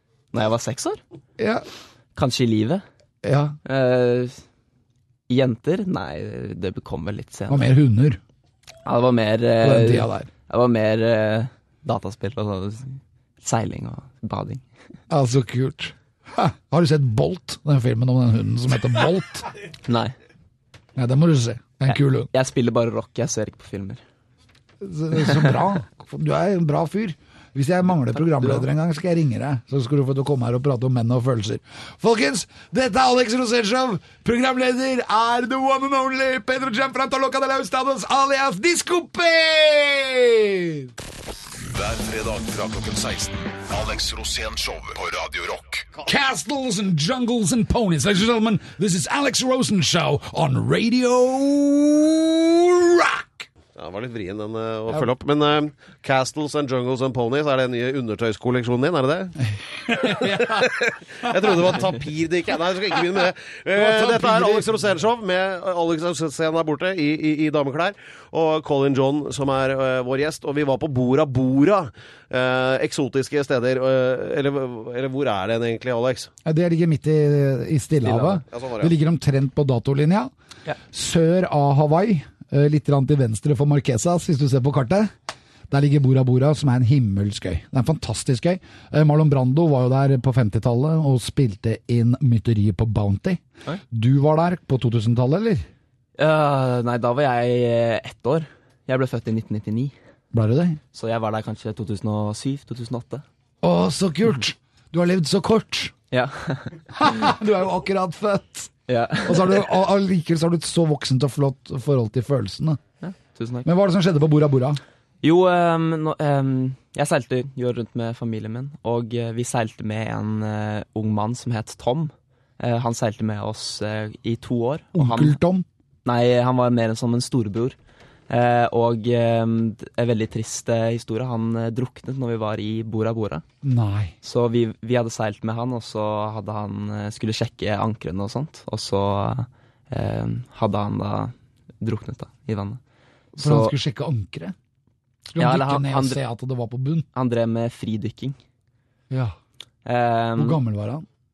Når jeg var seks år? Ja. Kanskje i livet? ja. Eh, jenter? Nei, det kommer litt Det var mer senere. hunder Ja, det var mer, eh, på den tida der. det var mer eh, dataspill og sånn, seiling og bading. Ja, så kult. Ha, har du sett Bolt? Den filmen om den hunden som heter Bolt? Nei. Nei, den må du se. Det er en kul hund. Jeg spiller bare rock, jeg ser ikke på filmer. Så, så bra. Du er en bra fyr. Hvis jeg mangler programleder en gang, skal jeg ringe deg. Så skal du få til å komme her og prate om menn og følelser. Folkens, dette er Alex Rosénshow. Programleder er the one and only Pedro Gianfrantaloca de Laustados alias Diskoper! Hver fredag fra klokken 16. Alex Rosén Show på Radio Rock. Castles and jungles and ponies. Ladies and gentlemen, this is Alex Rosen Show on Radio Rock. Ja, det var litt vrien den eh, å følge opp. Men eh, Castles and Jungles and Ponies, er det den nye undertøyskolleksjonen din? Er det det? jeg trodde det var tapirdikk. Nei, jeg skal ikke begynne med det. Eh, Det var dette er tapir. Alex Rosénshow med eh, Alex Rosén der borte i, i, i dameklær. Og Colin John, som er eh, vår gjest. Og vi var på Bora Bora. Eh, eksotiske steder. eh, eller, eller hvor er den egentlig, Alex? Det ligger midt i, i Stillehavet. Ja, sånn var det. Det ligger omtrent på datolinja. Ja. Sør av Hawaii. eh, Litt grann til venstre for Marquesas, hvis du ser på kartet. Der ligger Bora Bora, som er en himmelsk øy. Det er en fantastisk øy. Eh, Marlon Brando var jo der på 50-tallet og spilte inn mytteriet på Bounty. Oi. Du var der på 2000-tallet, eller? Ja, nei, da var jeg eh, ett år. Jeg ble født i 1999, Ble du det? så jeg var der kanskje 2007-2008. Å, så kult! Du har levd så kort! Ja. Ah, Du er jo akkurat født! ja. Og så har du, og allikevel så har du et så voksent og flott forhold til følelsene. Tusen takk. Men hva er det som skjedde på Bora Bora? Jo, ehm, nå- ehm, jeg seilte jo rundt med familien min, og eh, vi seilte med en eh, ung mann som het Tom. Eh, han seilte med oss eh, i to år. og han- Onkel Tom? Nei, han var mer som en storebror. Eh, og eh, d- en veldig trist eh, historie. Han eh, druknet når vi var i Bora Bora. Nei. Så vi, vi hadde seilt med han, og så hadde han eh, skulle sjekke ankrene og sånt. Og så eh, hadde han da druknet da, i vannet. For Så han skulle sjekke ankeret? Skulle Ja, han eller dykke han- ned han- og se at det var på bunn? han drev med fridykking. Ja. Eh, Hvor gammel var han?